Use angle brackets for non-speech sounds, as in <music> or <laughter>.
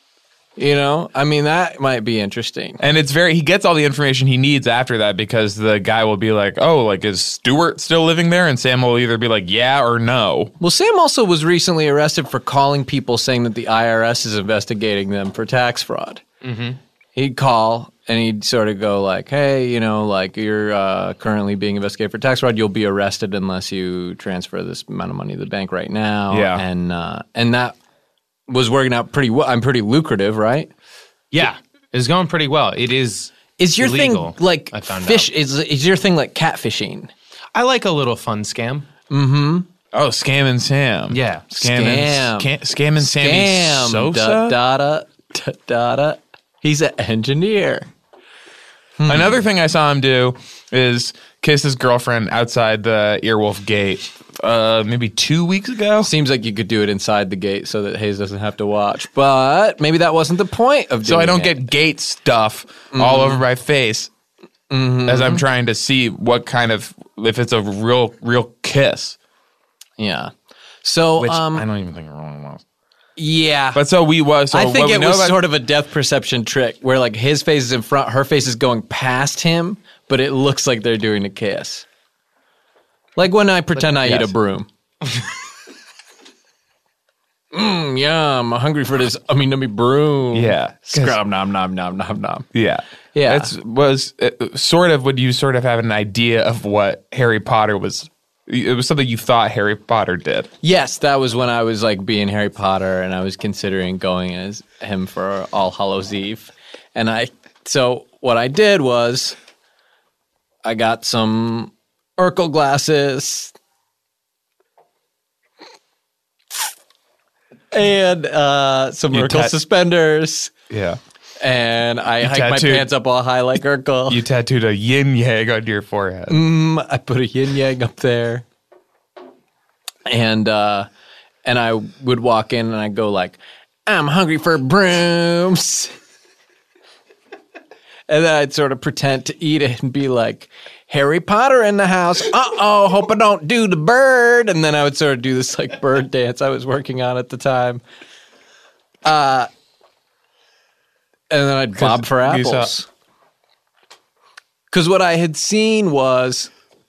You know, I mean that might be interesting. and it's very he gets all the information he needs after that because the guy will be like, "Oh, like is Stuart still living there?" And Sam will either be like, "Yeah" or "No." Well, Sam also was recently arrested for calling people saying that the IRS is investigating them for tax fraud. Mm-hmm. He'd call and he'd sort of go like, "Hey, you know, like you're uh, currently being investigated for tax fraud. You'll be arrested unless you transfer this amount of money to the bank right now." Yeah. and uh, and that was working out pretty well. I'm pretty lucrative, right? Yeah. It's going pretty well. It is Is your illegal, thing like I found fish? out. Is is your thing like catfishing? I like a little fun scam. Oh, scamming Sam. Yeah. Scam. scamming scam. scamming Sammy Damn, Sosa. da da da da da. da. He's an engineer. Hmm. Another thing I saw him do is kiss his girlfriend outside the Earwolf Gate. Uh, maybe two weeks ago. Seems like you could do it inside the gate so that Hayes doesn't have to watch. But maybe that wasn't the point of. Doing So I don't it. get gate stuff all over my face as I'm trying to see what kind of if it's a real real kiss. Yeah. So, Which um, I don't even think Roland was. yeah. But so we was. So I think what it we know was about- sort of a depth perception trick where like his face is in front, her face is going past him, but it looks like they're doing a kiss. Like when I pretend I eat yes. a <laughs> broom. Mmm, yum. I'm hungry for this. I mean, let me broom. Yeah, 'cause- Scrub, nom, nom, nom, nom, nom. Yeah. Yeah. It was it, sort of would you sort of have an idea of what Harry Potter was. It was something you thought Harry Potter did. Yes, that was when I was like being Harry Potter and I was considering going as him for All Hallows Eve. And I, so what I did was I got some Urkel glasses. And uh, some You Urkel tat- suspenders, Yeah. and I hiked my tattooed- pants up all high <laughs> like Urkel. You tattooed a yin yang on your forehead. Mm-hmm. I put a yin yang up there, and uh, and I would walk in and I go like, "I'm hungry for brooms," and then I'd sort of pretend to eat it and be like, "Harry Potter in the house." Uh oh, hope I don't do the bird. And then I would sort of do this like bird dance I was working on at the time. Uh, and then I'd bob for you apples. saw- Because what I had seen was